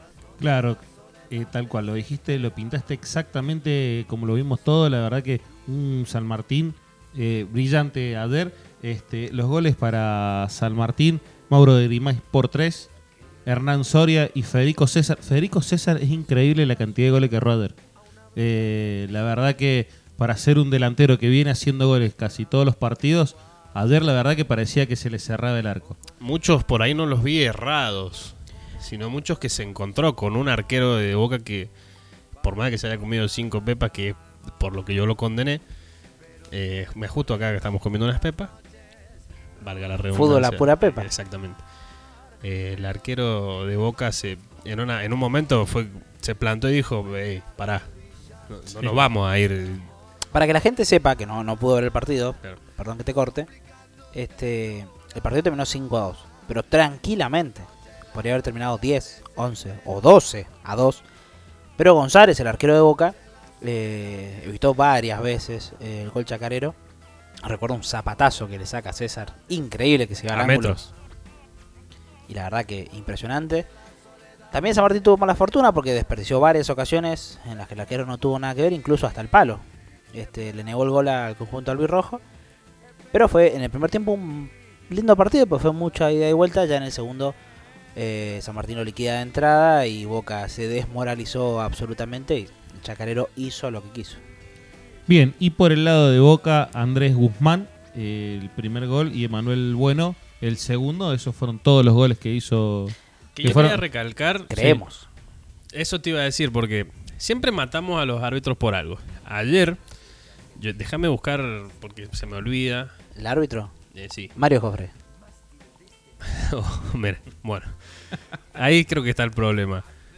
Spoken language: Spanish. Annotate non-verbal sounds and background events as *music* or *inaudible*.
Claro, eh, tal cual, lo dijiste, lo pintaste exactamente como lo vimos todo. La verdad que un San Martín eh, brillante ayer. Este, los goles para San Martín, Mauro de Grimais por tres, Hernán Soria y Federico César. Federico César es increíble la cantidad de goles que ayer. Eh, la verdad que para ser un delantero que viene haciendo goles casi todos los partidos, ayer la verdad que parecía que se le cerraba el arco. Muchos por ahí no los vi errados, sino muchos que se encontró con un arquero de Boca que, por más que se haya comido cinco pepas, que por lo que yo lo condené, eh, me justo acá que estamos comiendo unas pepas, valga la redundancia. Fútbol a pura pepa. Exactamente. Eh, el arquero de Boca se, en, una, en un momento fue, se plantó y dijo, "Ey, pará, no, no nos vamos a ir. Para que la gente sepa que no, no pudo ver el partido, Claro. perdón que te corte, este, el partido terminó 5 a 2, pero tranquilamente. Podría haber terminado 10, 11 o 12 a 2. Pero González, el arquero de Boca, eh, evitó varias veces eh, el gol chacarero. Recuerdo un zapatazo que le saca a César, increíble que se va A metros. Y la verdad que impresionante. También San Martín tuvo mala fortuna porque desperdició varias ocasiones en las que el arquero no tuvo nada que ver, incluso hasta el palo. Este, le negó el gol al conjunto albirrojo. Pero fue en el primer tiempo un lindo partido, pues fue mucha ida y vuelta. Ya en el segundo eh, San Martín lo liquida de entrada y Boca se desmoralizó absolutamente y el Chacarero hizo lo que quiso. Bien, y por el lado de Boca, Andrés Guzmán, eh, el primer gol, y Emanuel Bueno, el segundo. Esos fueron todos los goles que hizo. Que que yo fueron- quería recalcar, Creemos. Eso te iba a decir, porque siempre matamos a los árbitros por algo. Ayer, déjame buscar, porque se me olvida. El árbitro, Eh, sí, Mario Jofre. *laughs* Oh, mira, bueno. Ahí creo que está el problema.